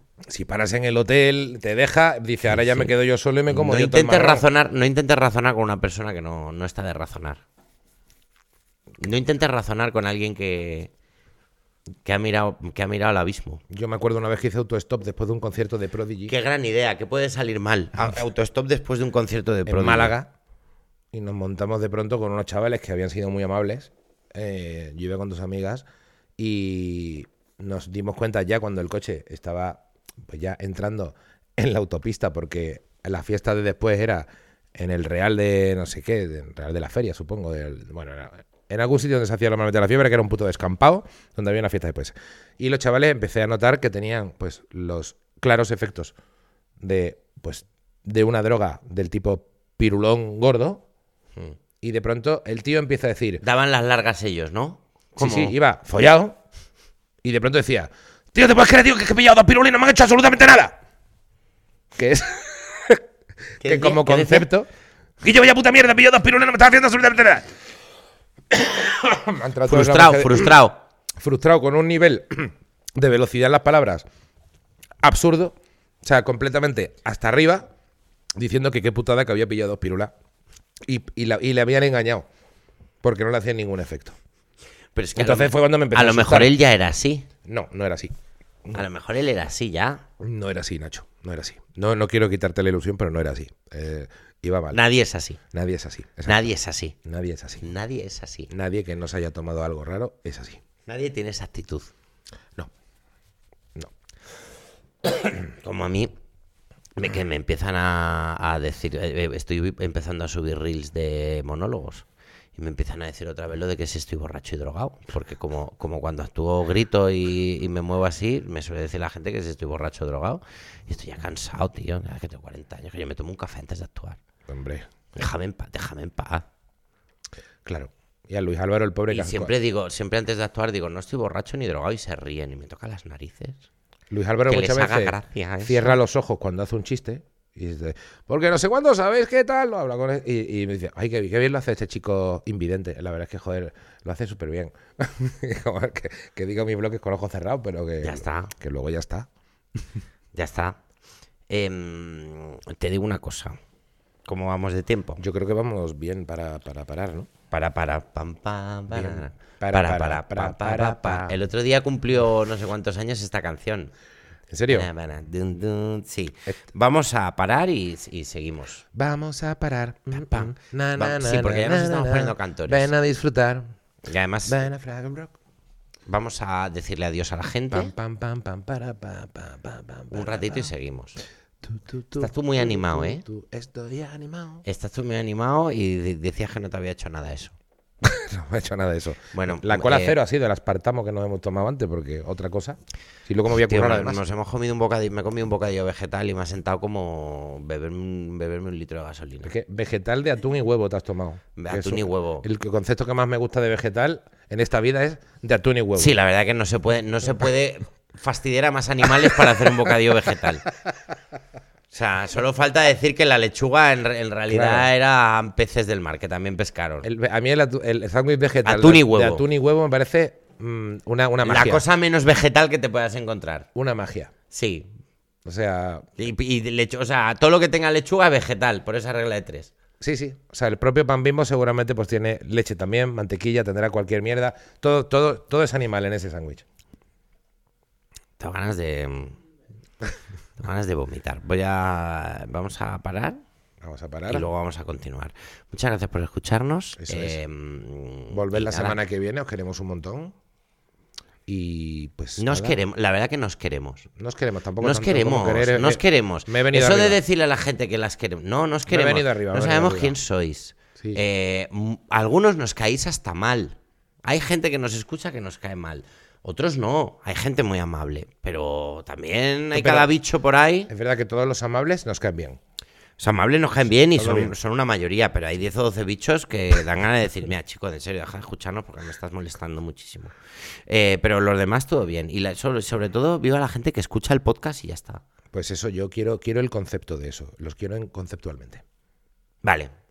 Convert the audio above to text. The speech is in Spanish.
si paras en el hotel, te deja, dice, ahora ya me quedo yo solo y me como no yo todo el intentes marrón. razonar, no intentes razonar con una persona que no, no está de razonar. No intentes razonar con alguien que, que ha mirado, que ha mirado al abismo. Yo me acuerdo una vez que hice autostop después de un concierto de Prodigy Qué gran idea, que puede salir mal. Ah, A- Autostop después de un concierto de en Prodigy. Málaga y nos montamos de pronto con unos chavales que habían sido muy amables. Eh, yo iba con dos amigas y nos dimos cuenta ya cuando el coche estaba pues ya entrando en la autopista porque la fiesta de después era en el Real de no sé qué, de- Real de la Feria supongo, del- bueno, era- en algún sitio donde se hacía normalmente la fiebre, que era un puto descampado, donde había una fiesta después. Y los chavales empecé a notar que tenían pues los claros efectos de pues de una droga del tipo pirulón gordo. Hmm. Y de pronto el tío empieza a decir, Daban las largas ellos, ¿no? Sí, sí, iba follado. Y de pronto decía, tío, te puedes creer, tío, que he pillado dos pirulinas, no me han hecho absolutamente nada. Que es ¿Qué que decía? como ¿Qué decía? concepto. Guillo, vaya puta mierda, he pillado dos pirulinas, no me estás haciendo absolutamente nada. Me han tratado de una Frustrado, mujer- frustrado. frustrado con un nivel de velocidad en las palabras absurdo, o sea, completamente hasta arriba, diciendo que qué putada que había pillado dos pirulas y, y la- y le habían engañado porque no le hacían ningún efecto. Pero es que a lo Entonces me- fue cuando me empezó A a lo asustar. mejor él ya era así. No, no era así. A lo mejor él era así ya. No era así, Nacho. No era así. No, no quiero quitarte la ilusión, pero no era así. Eh, iba mal. Nadie es así. Nadie es así. Exacto. Nadie es así. Nadie es así. Nadie es así. Nadie que no se haya tomado algo raro es así. Nadie tiene esa actitud. No. No. Como a mí, me, que me empiezan a, a decir, eh, eh, estoy empezando a subir reels de monólogos. Y me empiezan a decir otra vez lo de que si estoy borracho y drogado. Porque como, como cuando actúo grito y, y me muevo así, me suele decir la gente que si estoy borracho o drogado. Y estoy ya cansado, tío. ya que tengo 40 años, que yo me tomo un café antes de actuar. Hombre, Déjame en paz, déjame en paz. claro. Y a Luis Álvaro el pobre Y que- siempre digo, siempre antes de actuar digo, no estoy borracho ni drogado y se ríen y me toca las narices. Luis Álvaro Que muchas les haga veces gracia eso. cierra los ojos cuando hace un chiste y dice, porque no sé cuándo, ¿sabéis qué tal? Lo habla con él y, y me dice, ay, qué, bien- qué bien lo hace este chico invidente. La verdad es que, joder, lo hace súper bien. Como que, que digo mis bloques con ojos cerrados, pero que, Ya está. que luego ya está. Ya está. Em, te digo una cosa. ¿Cómo vamos de tiempo? Yo creo que vamos bien para, para parar, ¿no? Para, para, pam, pam, para, Bien. para, Para, para, para, para, para, para, para. El otro día cumplió no sé cuántos años esta canción. ¿En serio? Para, para, dun, dun, Sí. Eh. Vamos a parar y, y seguimos. Vamos a parar. mm, pam. mm, na, Va- na, sí, na, porque ya na, nos na, estamos na. poniendo cantores. Ven a disfrutar. Y además Ven a Frag and Rock. vamos a decirle adiós a la Pam, gente pam, pam, pam, para, pam, pam, pam, pam, un para, ratito y pam. seguimos. Tú, tú, tú, Estás tú muy tú, animado, tú, ¿eh? tú. estoy animado. Estás tú muy animado y de- decías que no te había hecho nada eso. No me he hecho nada de eso. Bueno, la cola eh, cero ha sido el aspartamo que nos hemos tomado antes, porque otra cosa. Si luego me voy a Tío, currar me- además. nos hemos comido un bocadillo, me he comido un bocadillo vegetal y me ha sentado como beberme un, beberme un litro de gasolina. Es que vegetal de atún y huevo te has tomado. De Que es atún y un- huevo. El que- concepto que más me gusta de vegetal en esta vida es de atún y huevo. Sí, la verdad que no se puede, no se puede fastidiar a más animales para hacer un bocadillo vegetal. O sea, solo falta decir que la lechuga en, re- en realidad Claro. eran peces del mar, que también pescaron. El ve- a mí el, atu- el sándwich vegetal Atún y de- huevo. de atún y huevo me parece mm, una, una magia. la cosa menos vegetal que te puedas encontrar. Una magia. Sí. O sea, Y, y lechu- o sea, todo lo que tenga lechuga es vegetal, por esa regla de tres. Sí, sí. O sea, el propio pan bimbo seguramente pues tiene leche también, mantequilla, tendrá cualquier mierda. Todo, todo, todo es animal en ese sándwich. Tengo ganas de. mm, Tengo ganas de vomitar. Voy a. Vamos a parar Vamos a y parar. luego vamos a continuar. Muchas gracias por escucharnos. Em, Eso es. Volver Volver la semana que viene, os queremos un montón. Y pues. Nos nada, queremos. La verdad que nos queremos. Nos queremos tampoco. Nos tanto como queremos, querer, eh, nos eh, queremos. Me he venido Eso de arriba. decirle a la gente que las queremos. No, nos Me he queremos. venido arriba, me no he venido sabemos arriba. quién sois. Sí. Eh, m- algunos nos caéis hasta mal. Hay gente que nos escucha que nos cae mal. Otros no. Hay gente muy amable. Pero también hay Pero- eh, cada bicho por ahí. Es verdad que todos los amables nos caen bien. O sea, amables nos caen bien y todo son, bien. son una mayoría, pero hay 10 o 12 bichos que dan ganas de decir, mira, chico, en serio, deja de escucharnos porque me estás molestando muchísimo. Eh, pero los demás todo bien. Y la- sobre, sobre todo, viva la gente que escucha el podcast y ya está. Pues eso, yo quiero, quiero el concepto de eso. Los quiero en- conceptualmente, Vale,